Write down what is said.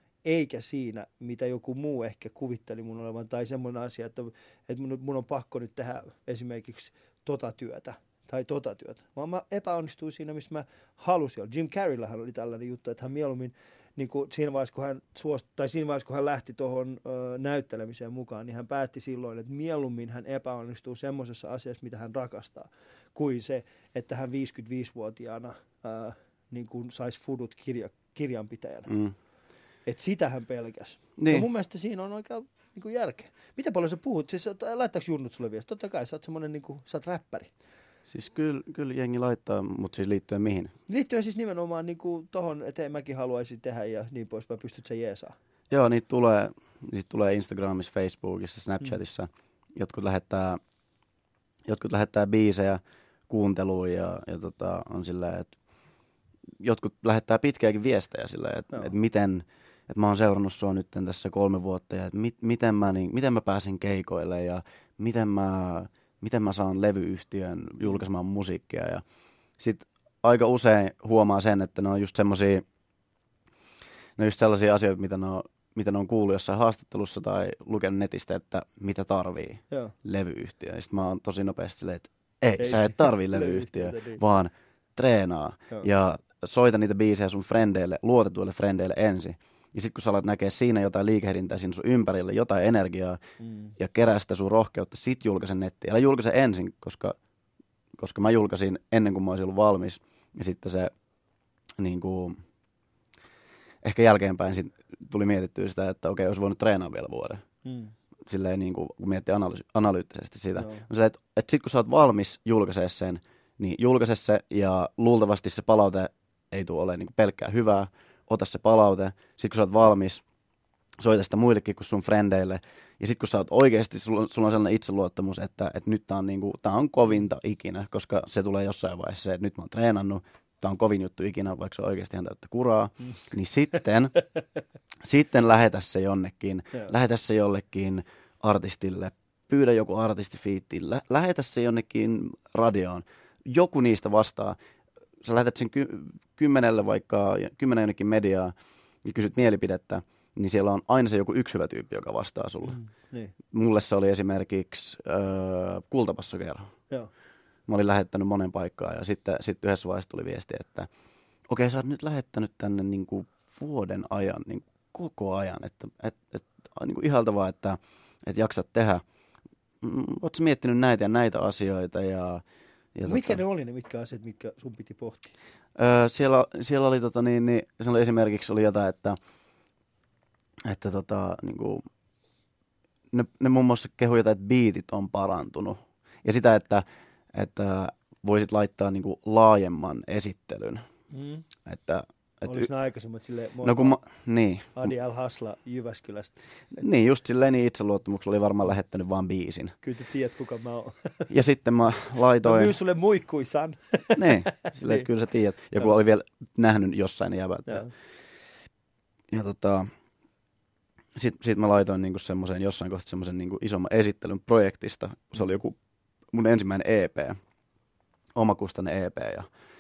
eikä siinä, mitä joku muu ehkä kuvitteli mun olevan, tai semmoinen asia, että, että mun, on pakko nyt tehdä esimerkiksi tota työtä tai tota työtä, vaan mä epäonnistuin siinä, missä mä halusin olla. Jim Carreyllähän oli tällainen juttu, että hän mieluummin niin kuin siinä vaiheessa, kun hän suost, tai siinä vaiheessa, kun hän lähti tuohon näyttelemiseen mukaan, niin hän päätti silloin, että mieluummin hän epäonnistuu semmoisessa asiassa, mitä hän rakastaa, kuin se, että hän 55-vuotiaana ää, niin kuin saisi fudut kirja, kirjanpitäjänä. Mm. Että sitä hän pelkäs. Niin. Ja mun mielestä siinä on oikein niin järkeä. Miten paljon sä puhut? Siis laittaako junnut sulle viesti? Totta kai, sä oot semmonen niin kuin, sä oot räppäri. Siis kyllä, kyllä jengi laittaa, mutta siis liittyen mihin? Liittyen siis nimenomaan niin kuin tohon, että mäkin haluaisin tehdä ja niin pois, vai pystyt sä jeesaa? Joo, niitä tulee, niitä tulee Instagramissa, Facebookissa, Snapchatissa. Mm. Jotkut lähettää, jotkut lähettää biisejä kuunteluun ja, ja tota, on sillä että jotkut lähettää pitkiäkin viestejä sillä että, että miten, että mä oon seurannut sua nyt tässä kolme vuotta ja että mit, miten, mä, niin, miten mä pääsin keikoille ja miten mä, miten mä saan levyyhtiön julkaisemaan musiikkia. Ja sitten aika usein huomaa sen, että ne on just semmosia, ne on just sellaisia asioita, mitä ne on, mitä ne on kuullut jossain haastattelussa tai lukenut netistä, että mitä tarvii Joo. levyyhtiö. Ja sitten mä oon tosi nopeasti silleen, että ei, ei sä et tarvii levyyhtiö, niin. vaan treenaa Joo. ja soita niitä biisejä sun frendeille, luotetuille frendeille ensin. Ja sitten kun sä alat näkee siinä jotain liikehdintää siinä sun ympärillä, jotain energiaa mm. ja kerää sitä sun rohkeutta, sit julkaisen nettiin. Älä julkaise ensin, koska, koska mä julkaisin ennen kuin mä olisin ollut valmis. Ja sitten se niin kuin, ehkä jälkeenpäin sit tuli mietittyä sitä, että okei, olisi voinut treenaa vielä vuoden. Mm. Silleen niin kuin, kun miettii analy- analyyttisesti sitä. No. Silleen, että, että sitten kun sä oot valmis julkaisee sen, niin julkaise se ja luultavasti se palaute ei tule olemaan niin pelkkää hyvää, ota se palaute, sitten kun sä oot valmis, soita sitä muillekin kuin sun frendeille, ja sitten kun sä oot oikeasti, sulla, sulla on sellainen itseluottamus, että, että nyt tää on, niinku, tää on kovinta ikinä, koska se tulee jossain vaiheessa se, että nyt mä oon treenannut, tää on kovin juttu ikinä, vaikka se on oikeasti ihan täyttä kuraa, mm. niin sitten, sitten lähetä se jonnekin, yeah. lähetä se jollekin artistille, pyydä joku artistifiitti, lä- lähetä se jonnekin radioon, joku niistä vastaa, sä lähetät sen ky- kymmenelle vaikka, kymmenen jonnekin mediaa ja kysyt mielipidettä, niin siellä on aina se joku yksi hyvä tyyppi, joka vastaa sulle. Mm, niin. Mulle se oli esimerkiksi äh, kultapassokerho. Joo. Mä olin lähettänyt monen paikkaan ja sitten, sitten yhdessä vaiheessa tuli viesti, että okei, okay, sä oot nyt lähettänyt tänne niin kuin vuoden ajan, niin kuin koko ajan, että et, et, niin kuin ihaltavaa, että et jaksat tehdä. Mm, Oletko miettinyt näitä ja näitä asioita ja Ja mitkä tota, ne oli ne mitkä asiat, mitkä sun piti pohtia? Öö, siellä, siellä oli tota niin, niin siellä oli esimerkiksi oli jotain, että, että tota, niin kuin, ne, ne muun muassa kehui jotain, että biitit on parantunut. Ja sitä, että, että voisit laittaa niin kuin laajemman esittelyn. Mm. Että olisi y- aikaisemmat silleen, no kun mä, niin. Adi Al Hasla Jyväskylästä. Niin, just silleen niin itseluottamuksella oli varmaan lähettänyt vaan biisin. Kyllä te tiedät, kuka mä oon. ja sitten mä laitoin... Mä myyn sulle muikkuisan. niin, silleen, että kyllä sä tiedät. Ja kun oli vielä nähnyt jossain ne jäbät. Ja, ja tota, sitten sit mä laitoin niinku semmoisen jossain kohtaa semmoisen niinku isomman esittelyn projektista. Se oli joku mun ensimmäinen EP, omakustainen EP. Ja